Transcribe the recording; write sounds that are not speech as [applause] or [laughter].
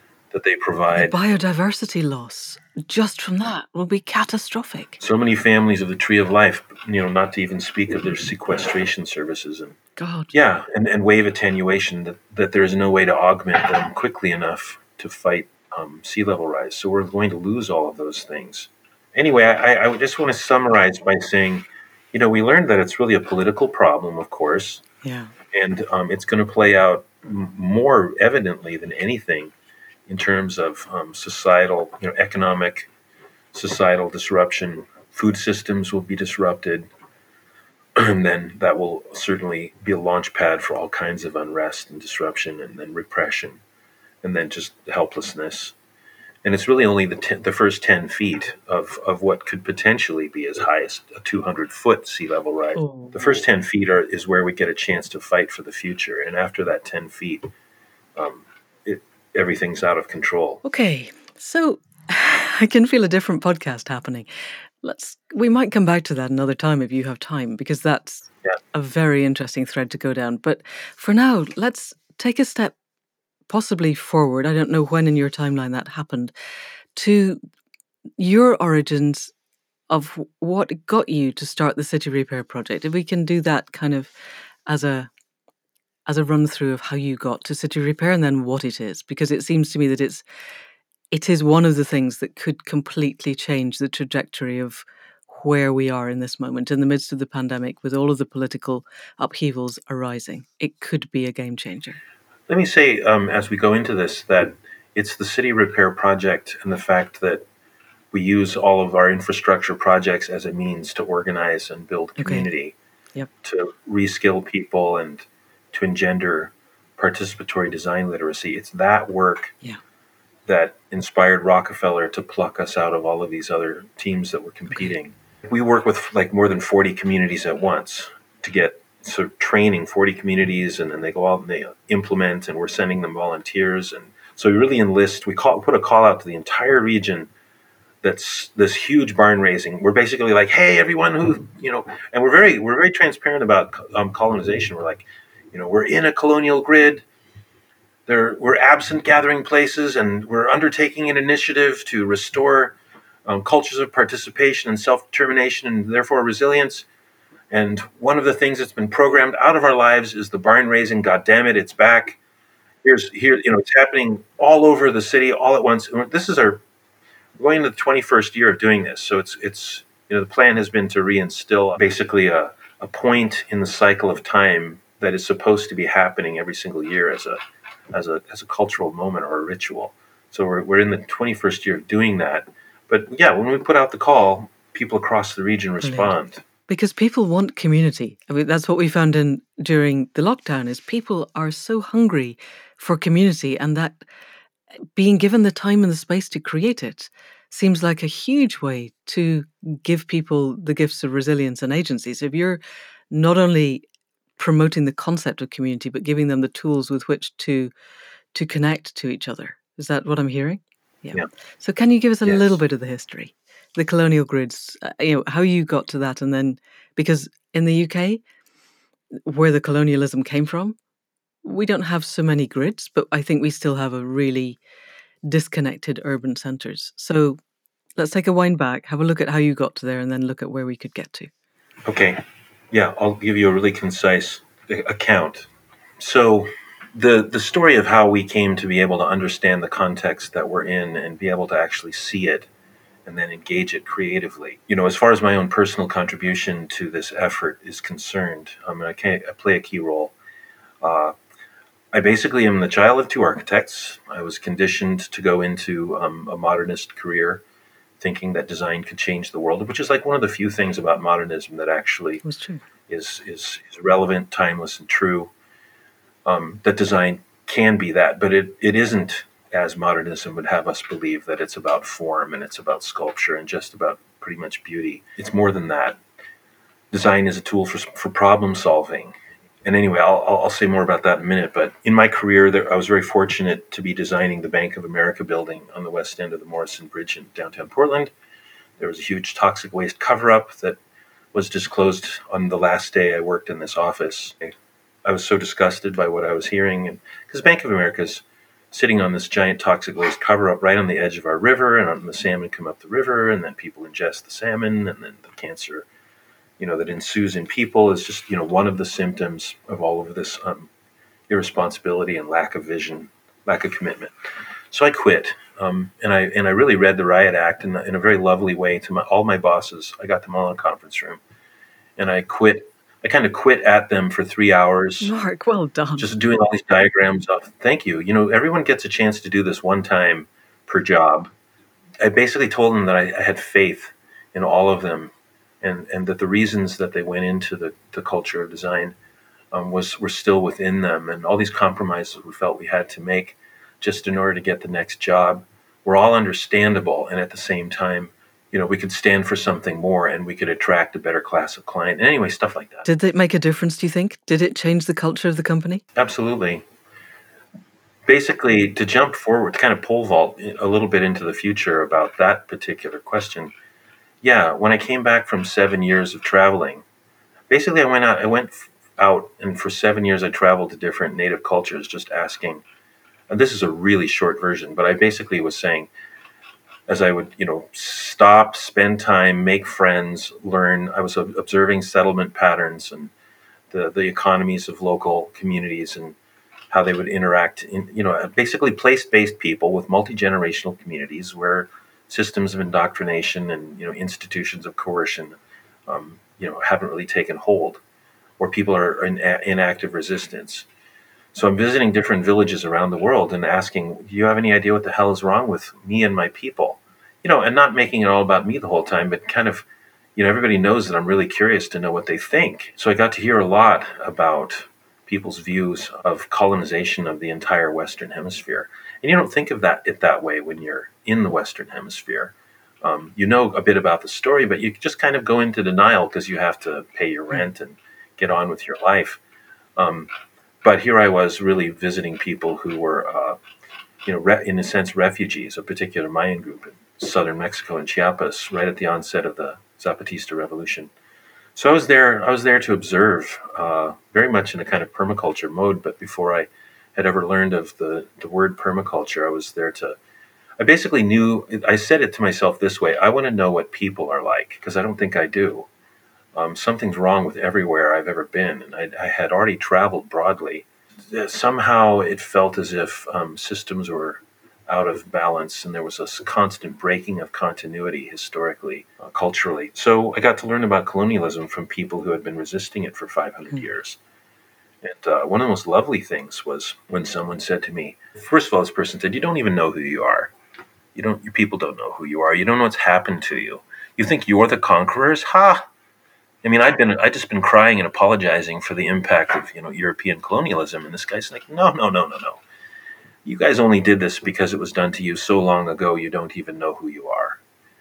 that they provide, the biodiversity loss just from that will be catastrophic. So many families of the Tree of Life, you know, not to even speak of their sequestration services and God, yeah, and, and wave attenuation. That that there is no way to augment them quickly enough to fight um, sea level rise. So we're going to lose all of those things. Anyway, I, I just want to summarize by saying you know, we learned that it's really a political problem, of course. Yeah. And um, it's going to play out m- more evidently than anything in terms of um, societal, you know, economic, societal disruption. Food systems will be disrupted. [clears throat] And then that will certainly be a launch pad for all kinds of unrest and disruption and then repression and then just helplessness and it's really only the ten, the first ten feet of of what could potentially be as high as a two hundred foot sea level rise. Oh. The first ten feet are is where we get a chance to fight for the future, and after that ten feet, um, it everything's out of control. Okay, so [laughs] I can feel a different podcast happening. Let's we might come back to that another time if you have time because that's yeah. a very interesting thread to go down. But for now, let's take a step possibly forward, I don't know when in your timeline that happened, to your origins of what got you to start the City Repair project. If we can do that kind of as a as a run through of how you got to City Repair and then what it is, because it seems to me that it's it is one of the things that could completely change the trajectory of where we are in this moment in the midst of the pandemic with all of the political upheavals arising. It could be a game changer. Let me say, um, as we go into this, that it's the city repair project and the fact that we use all of our infrastructure projects as a means to organize and build community, okay. yep. to reskill people and to engender participatory design literacy. It's that work yeah. that inspired Rockefeller to pluck us out of all of these other teams that were competing. Okay. We work with like more than 40 communities at once to get sort of training 40 communities and then they go out and they implement and we're sending them volunteers. And so we really enlist we call put a call out to the entire region that's this huge barn raising. We're basically like hey everyone who you know and we're very we're very transparent about um, colonization. We're like you know we're in a colonial grid. There we're absent gathering places and we're undertaking an initiative to restore um, cultures of participation and self-determination and therefore resilience and one of the things that's been programmed out of our lives is the barn raising. God damn it, it's back. here's here you know it's happening all over the city all at once. This is our we're going into the 21st year of doing this, so it's it's you know the plan has been to reinstill basically a, a point in the cycle of time that is supposed to be happening every single year as a as a as a cultural moment or a ritual. So we're we're in the 21st year of doing that. But yeah, when we put out the call, people across the region mm-hmm. respond. Because people want community. I mean, that's what we found in during the lockdown is people are so hungry for community and that being given the time and the space to create it seems like a huge way to give people the gifts of resilience and agency. So if you're not only promoting the concept of community but giving them the tools with which to to connect to each other. Is that what I'm hearing? Yeah. yeah. So can you give us a yes. little bit of the history? The colonial grids, uh, you know, how you got to that and then because in the UK where the colonialism came from, we don't have so many grids, but I think we still have a really disconnected urban centers. So let's take a wind back, have a look at how you got to there and then look at where we could get to. Okay. Yeah, I'll give you a really concise account. So, the the story of how we came to be able to understand the context that we're in and be able to actually see it and then engage it creatively. You know, as far as my own personal contribution to this effort is concerned, I mean, I, I play a key role. Uh, I basically am the child of two architects. I was conditioned to go into um, a modernist career thinking that design could change the world, which is like one of the few things about modernism that actually is, is, is relevant, timeless, and true. Um, that design can be that, but it, it isn't as modernism would have us believe that it's about form and it's about sculpture and just about pretty much beauty. It's more than that. Design is a tool for, for problem solving and anyway, I'll, I'll say more about that in a minute. But in my career, there, I was very fortunate to be designing the Bank of America building on the west end of the Morrison Bridge in downtown Portland. There was a huge toxic waste cover up that was disclosed on the last day I worked in this office. I was so disgusted by what I was hearing, because Bank of America's sitting on this giant toxic waste cover up right on the edge of our river, and the salmon come up the river, and then people ingest the salmon, and then the cancer you know that ensues in people is just you know one of the symptoms of all of this um, irresponsibility and lack of vision, lack of commitment. So I quit, um, and I and I really read the Riot Act in, in a very lovely way to my, all my bosses. I got them all in a conference room, and I quit. I kind of quit at them for three hours. Mark, well done. Just doing all these diagrams of thank you. You know, everyone gets a chance to do this one time per job. I basically told them that I, I had faith in all of them and and that the reasons that they went into the, the culture of design um, was were still within them, and all these compromises we felt we had to make just in order to get the next job were all understandable, and at the same time, you know, we could stand for something more, and we could attract a better class of client. Anyway, stuff like that. Did it make a difference? Do you think? Did it change the culture of the company? Absolutely. Basically, to jump forward, to kind of pole vault a little bit into the future about that particular question yeah, when I came back from seven years of traveling, basically I went out. I went out, and for seven years I traveled to different native cultures, just asking. And this is a really short version, but I basically was saying, as I would, you know, stop, spend time, make friends, learn. I was observing settlement patterns and the the economies of local communities and how they would interact in, you know, basically place based people with multi generational communities where systems of indoctrination and you know institutions of coercion um, you know haven't really taken hold or people are in, in active resistance so i'm visiting different villages around the world and asking do you have any idea what the hell is wrong with me and my people you know and not making it all about me the whole time but kind of you know everybody knows that i'm really curious to know what they think so i got to hear a lot about people's views of colonization of the entire western hemisphere and you don't think of that it that way when you're in the Western Hemisphere. Um, you know a bit about the story, but you just kind of go into denial because you have to pay your rent and get on with your life. Um, but here I was really visiting people who were, uh, you know, re- in a sense, refugees, a particular Mayan group in southern Mexico and Chiapas, right at the onset of the Zapatista revolution. So I was there. I was there to observe, uh, very much in a kind of permaculture mode. But before I had ever learned of the, the word permaculture. I was there to, I basically knew, I said it to myself this way I want to know what people are like, because I don't think I do. Um, something's wrong with everywhere I've ever been. And I, I, had already traveled broadly uh, somehow it felt as if um, systems were out of balance and there was a constant breaking of continuity historically, uh, culturally. So I got to learn about colonialism from people who had been resisting it for 500 mm. years. And uh, one of the most lovely things was when someone said to me, first of all, this person said, You don't even know who you are. You don't, your people don't know who you are. You don't know what's happened to you. You think you're the conquerors? Ha! I mean, I'd been, I'd just been crying and apologizing for the impact of, you know, European colonialism. And this guy's like, no, no, no, no, no. You guys only did this because it was done to you so long ago you don't even know who you are.